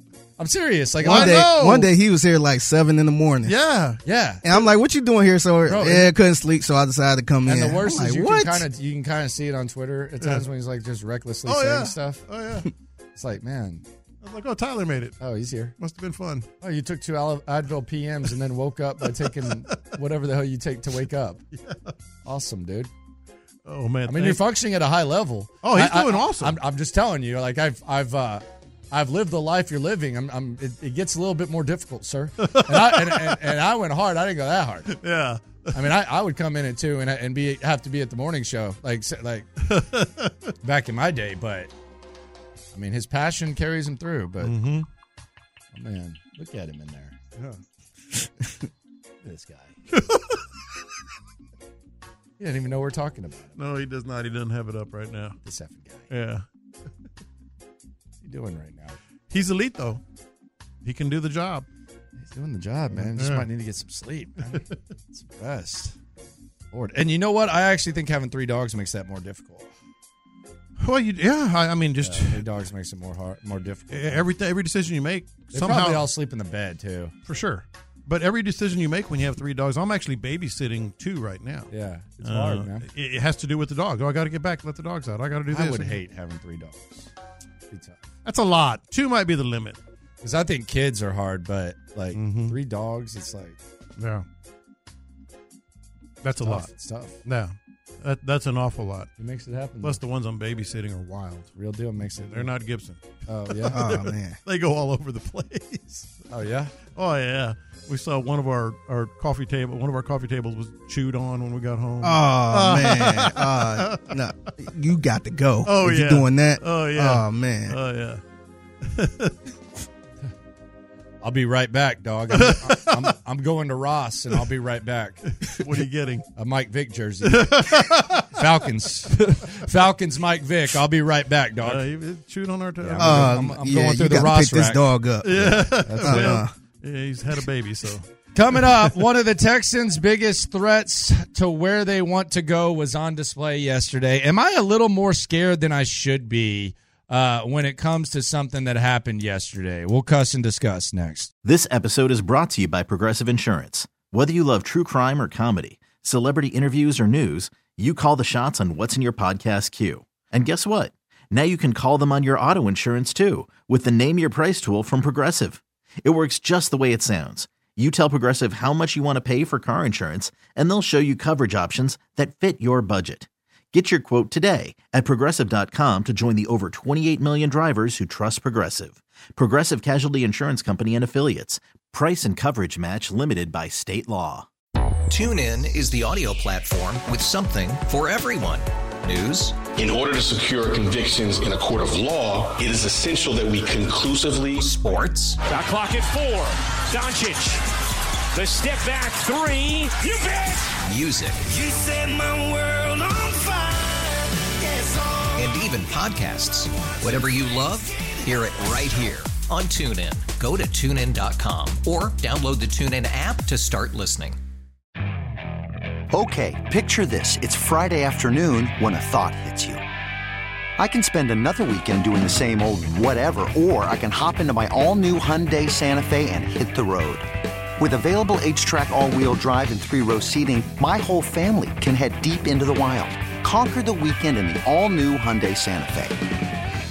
I'm serious. Like One I day, know. one day he was here like seven in the morning. Yeah. Yeah. And I'm like, "What you doing here?" So Bro, yeah, couldn't sleep, so I decided to come And in. the worst I'm is like, you what? can kind of you can kind of see it on Twitter at times when he's like just recklessly Oh saying yeah. stuff. Oh yeah. It's like, man, I was like, oh, Tyler made it. oh, he's here. Must have been fun. Oh, you took two Al- Advil PMs and then woke up by taking whatever the hell you take to wake up. Awesome, dude. Oh man. I mean, you're thank- functioning at a high level. Oh, he's I- I- doing awesome. I'm, I'm just telling you, like I've, I've, uh, I've lived the life you're living. I'm, I'm it, it gets a little bit more difficult, sir. And I, and, and, and I went hard. I didn't go that hard. Yeah. I mean, I, I would come in at two and and be have to be at the morning show, like s- like back in my day. But I mean, his passion carries him through. But Mm-hmm. oh, man, look at him in there. Look at this guy. he didn't even know we're talking about him, No, he does not. He doesn't have it up right now. this effing guy. Yeah. What's he doing right now? He's elite though. He can do the job. He's doing the job, man. Just Yeah. might need to get some sleep. Man. some rest. Lord. And you know what? I actually think having three dogs makes that more difficult. Well, you yeah. I, I mean, just Three dogs makes it more hard, more difficult. every every decision you make they somehow probably all sleep in the bed too. for sure. But every decision you make when you have three dogs, I'm actually babysitting two right now. Yeah, it's Uh, hard, man. It, it has to do with the dog. Oh, I got to get back. Let the dogs out. I got to do this. I would hate having three dogs. Be tough. That's a lot. Two might be the limit. Because I think kids are hard, but like Mhm. three dogs, it's like Yeah. That's a tough. lot. It's tough. Yeah. That, that's an awful lot. It makes it happen. Plus, the ones I'm babysitting are wild. Real deal makes it. They're not Gibson. Oh yeah. Oh man, They go all over the place. oh yeah. Oh yeah. We saw one of our, our coffee table. One of our coffee tables was chewed on when we got home. oh man, uh, no, you got to go. Oh, if yeah. you're doing that. Oh, yeah. oh man. Oh, yeah. I'll be right back, dog. I'm, I'm, I'm going to Ross, and I'll be right back. What are you getting? a Mike Vick jersey. Falcons. Falcons Mike Vick. I'll be right back, dog. Uh, he chewed on our table. Uh, Yeah. Um, I'm- I'm yeah, going through you the gotta Ross pick this rack. dog up. uh, Well, yeah, he's had a baby, so Coming up, one of the Texans' biggest threats to where they want to go was on display yesterday. Am I a little more scared than I should be uh, when it comes to something that happened yesterday? We'll cuss and discuss next. This episode is brought to you by Progressive Insurance. Whether you love true crime or comedy, celebrity interviews or news, you call the shots on what's in your podcast queue. And guess what? Now you can call them on your auto insurance too with the Name Your Price tool from Progressive. It works just the way it sounds. You tell Progressive how much you want to pay for car insurance, and they'll show you coverage options that fit your budget. Get your quote today at progressive.com to join the over 28 million drivers who trust Progressive. Progressive Casualty Insurance Company and Affiliates. Price and coverage match limited by state law. TuneIn is the audio platform with something for everyone. News. In order to secure convictions in a court of law, it is essential that we conclusively. Sports. The clock at four. Doncic. The step back three. You bet. Music. You set my world on fire. Yes, and even podcasts. Whatever you love, hear it right here on TuneIn. Go to tunein.com or download the TuneIn app to start listening. Okay, picture this. It's Friday afternoon when a thought hits you. I can spend another weekend doing the same old whatever, or I can hop into my all new Hyundai Santa Fe and hit the road. With available H track, all wheel drive, and three row seating, my whole family can head deep into the wild. Conquer the weekend in the all new Hyundai Santa Fe.